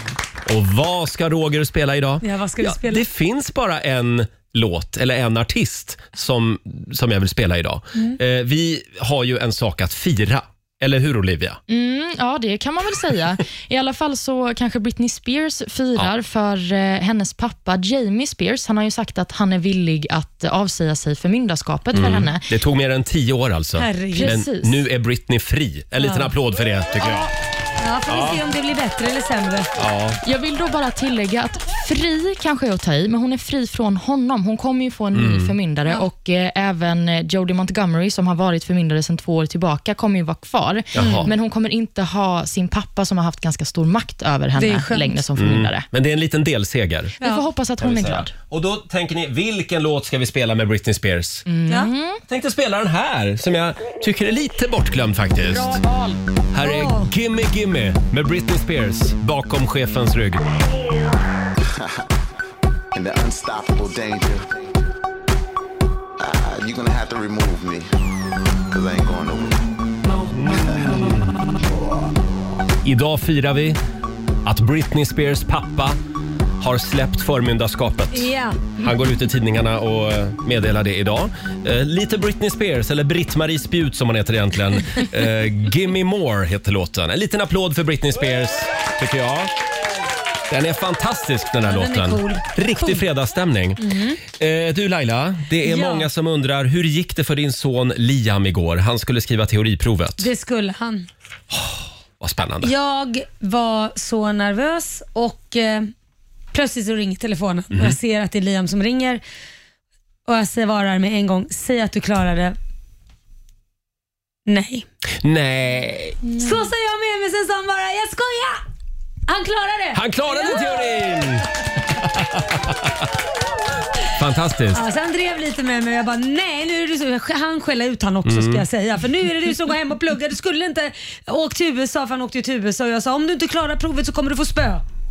Och vad ska Roger spela idag? Ja, vad ska du spela? Det finns bara en låt eller en artist som, som jag vill spela idag. Mm. Eh, vi har ju en sak att fira. Eller hur Olivia? Mm, ja, det kan man väl säga. I alla fall så kanske Britney Spears firar för eh, hennes pappa Jamie Spears. Han har ju sagt att han är villig att eh, avsäga sig förmyndarskapet Mm. för henne. Det tog mer än tio år alltså. Herregud. Men Precis. nu är Britney fri. En liten applåd för det tycker jag. ja, får vi se om det blir bättre eller sämre. Jag vill då bara tillägga att fri kanske är att ta i, men hon är fri från honom. Hon kommer ju få en Mm. ny förmyndare och eh, även eh, Jodie Montgomery som har varit förmyndare sedan två år tillbaka kommer ju vara kvar. Jaha. Men hon kommer inte ha sin pappa som har haft ganska stor makt över Det är henne skönt. längre som förmyndare. Men det är en liten delseger. Vi får hoppas att hon är glad. Och då tänker ni, vilken låt ska vi spela med Britney Spears? Mm. Mm. Ja. Tänkte spela den här som jag tycker är lite bortglömd faktiskt. Här är Bra. Gimme Gimme med Britney Spears bakom chefens rygg. and the unstoppable danger. Uh, you're gonna have to remove me, cause I ain't going nowhere. Idag firar vi att Britney Spears pappa har släppt förmyndarskapet. Ja. Han går ut i tidningarna och eh, meddelar det idag. Eh, lite Britney Spears, eller Britt-Marie Spjut som hon heter egentligen. Eh, Gimme More heter låten. En liten applåd för Britney Spears, tycker jag. Den är fantastisk den här Ja, den är låten. cool. Riktig Cool. Mhm. fredagsstämning. Eh, du Laila, det är Ja. många som undrar hur gick det för din son Liam igår? Han skulle skriva teoriprovet. Det skulle han. Vad spännande. Jag var så nervös och eh, plötsligt så ringer telefonen och jag ser att det är Liam som ringer och jag svarar med en gång, säg att du klarade Nej. Nej. Så sa jag med mig, sen sa han bara, jag skojar! Han klarade det! Han klarade teorin! Fantastiskt. Ja, så han drev lite med mig och jag bara nej nu är det du som... Han skällde ut han också Mm. ska jag säga. För nu är det du som går hem och pluggar. Du skulle inte åkt till USA för han åkte ju till USA och jag sa om du inte klarar provet så kommer du få spö.